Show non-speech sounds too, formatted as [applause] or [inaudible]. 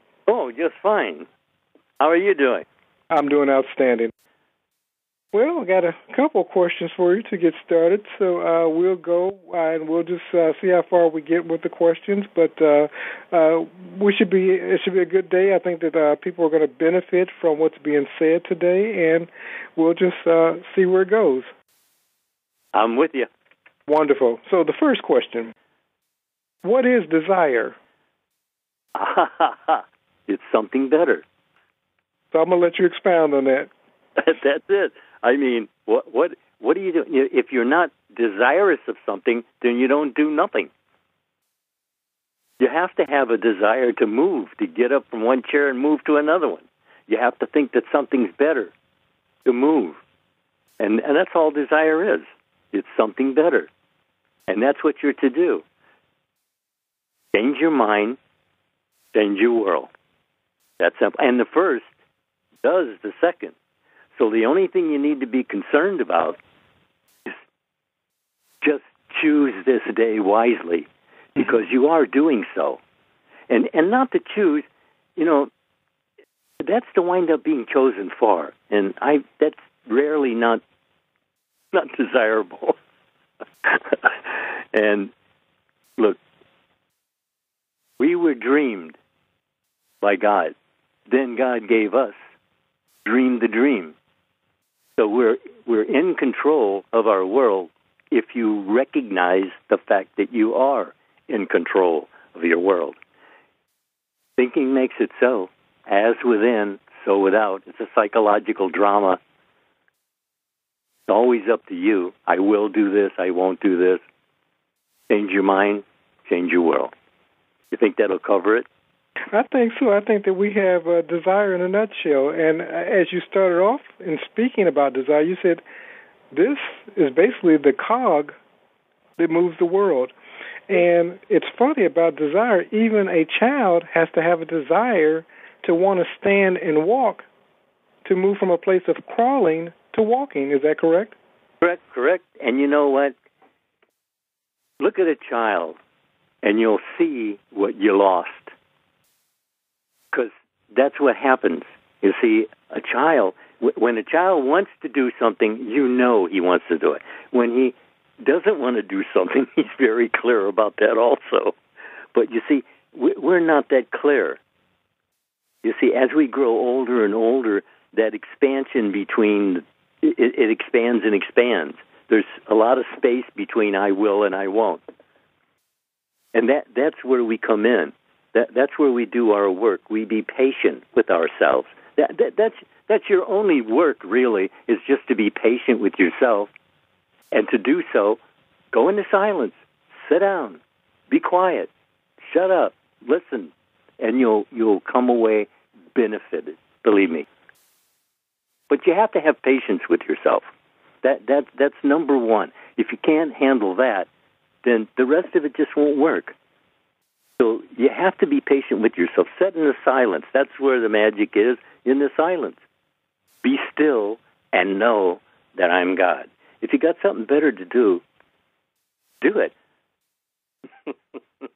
Oh, just fine. How are you doing? I'm doing outstanding. Well, I got a couple of questions for you to get started. So uh, we'll go and we'll just uh, see how far we get with the questions. But uh, uh, we should be it should be a good day. I think that uh, people are going to benefit from what's being said today, and we'll just uh, see where it goes. I'm with you. Wonderful. So the first question: What is desire? [laughs] it's something better. So I'm going to let you expound on that. [laughs] That's it. I mean, what what what are you doing? If you're not desirous of something, then you don't do nothing. You have to have a desire to move, to get up from one chair and move to another one. You have to think that something's better to move. And and that's all desire is. It's something better. And that's what you're to do. Change your mind, change your world. That's simple. And the first does the second. So the only thing you need to be concerned about is just choose this day wisely mm-hmm. because you are doing so. And and not to choose, you know, that's to wind up being chosen for. And I that's rarely not not [laughs] desirable. [laughs] and look, we were dreamed by God. Then God gave us dream the dream. So we're we're in control of our world if you recognize the fact that you are in control of your world. Thinking makes it so. As within, so without. It's a psychological drama. It's always up to you. I will do this, I won't do this. Change your mind, change your world. You think that'll cover it? I think so. I think that we have a desire in a nutshell. And uh, as you started off in speaking about desire, you said this is basically the cog that moves the world. And it's funny about desire, even a child has to have a desire to want to stand and walk to move from a place of crawling to walking. Is that correct? Correct, correct. And you know what? Look at a child and you'll see what you lost because that's what happens. You see, a child, when a child wants to do something, you know he wants to do it. When he doesn't want to do something, [laughs] he's very clear about that also. But you see, we're not that clear. You see, as we grow older and older, that expansion between it, it expands and expands. There's a lot of space between I will and I won't, and that that's where we come in. That, that's where we do our work. We be patient with ourselves. That, that, that's, that's your only work, really, is just to be patient with yourself. And to do so, go into silence, sit down, be quiet, shut up, listen, and you'll, you'll come away benefited, believe me. But you have to have patience with yourself. That, that, that's number one. If you can't handle that, then the rest of it just won't work. So you have to be patient with yourself. Set in the silence. That's where the magic is, in the silence. Be still and know that I'm God. If you got something better to do, do it. [laughs]